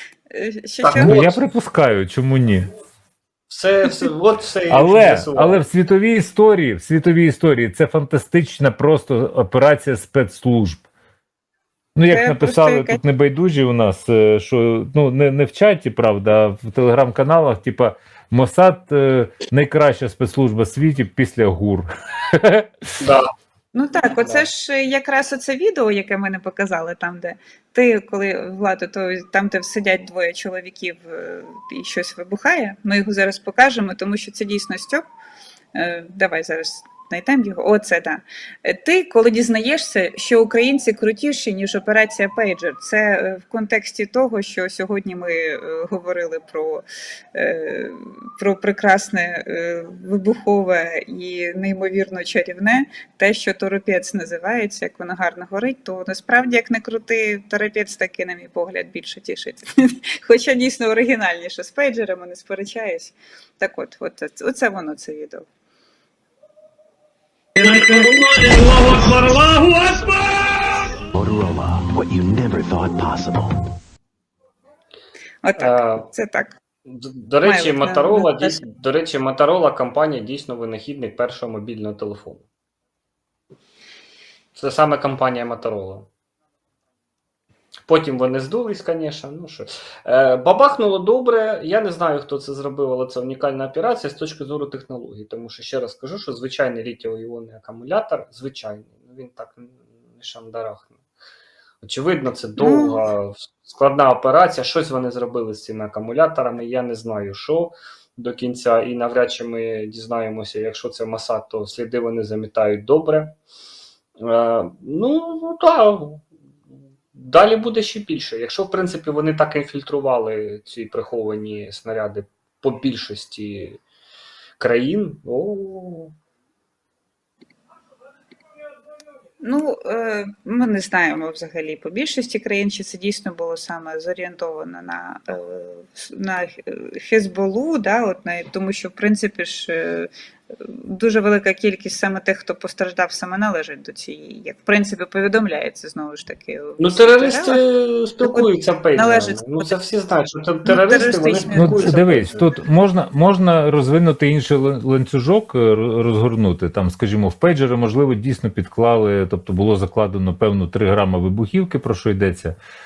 Так. Ну, я припускаю, чому ні. Все, все, от все Але, але в світовій історії, в світовій історії це фантастична просто операція спецслужб. Ну, як Це написали просто тут небайдужі у нас, е, що ну не, не в чаті, правда, а в телеграм-каналах, типа Мосад е, найкраща спецслужба в світі після ГУР. Да. Ну так, Да. оце ж якраз оце відео, яке ми не показали, там, де ти, коли Владу, то там, де сидять двоє чоловіків е, і щось вибухає. Ми його зараз покажемо, тому що це дійсно Стьоп. Давай зараз знайдемо його. Оце так. Ти, коли дізнаєшся, що українці крутіші, ніж операція Пейджер, це е, в контексті того, що сьогодні ми е, говорили про, е, про прекрасне е, вибухове і неймовірно чарівне те, що торопець називається, як воно гарно горить, то насправді, як не крути, торопець таки, на мій погляд, більше тішить. Хоча дійсно оригінальніше з пейджерами, не сперечаюсь. Так от, от оце воно це відео. Motorola, what you never thought possible. Отак, Е, це так. До речі, Майлик, Motorola, да, дійс- до речі, Motorola компанія дійсно винахідник першого мобільного телефону. Це саме компанія Motorola. Потім вони здулись, звісно. Ну, що. Е, бабахнуло добре. Я не знаю, хто це зробив, але це унікальна операція з точки зору технологій. Тому що ще раз кажу, що звичайний літіо-іонний акумулятор, звичайний, ну він так не шандарахне. Очевидно, це довга, складна операція. Щось вони зробили з цими акумуляторами. Я не знаю, що до кінця, і навряд чи ми дізнаємося, якщо це Масад, то сліди вони замітають добре. Е, ну, так. Далі буде ще більше. Якщо, в принципі, вони так інфільтрували ці приховані снаряди по більшості країн, о, Ну, е, ми не знаємо взагалі по більшості країн, чи це дійсно було саме зорієнтовано на, е, на Хезболу, да, от, на, тому що, в принципі, ж е, дуже велика кількість саме тих, хто постраждав, саме належить до цієї, як в принципі повідомляється знову ж таки. Ну, терористи спілкуються пейджерами. належить- Ну, це всі знають, що те- терористи вони. Ну, дивись, тут можна, можна розвинути інший ланцюжок, е, розгорнути. Там, скажімо, в пейджери, можливо, дійсно підклали, тобто було закладено певну 3 грама вибухівки, про що йдеться.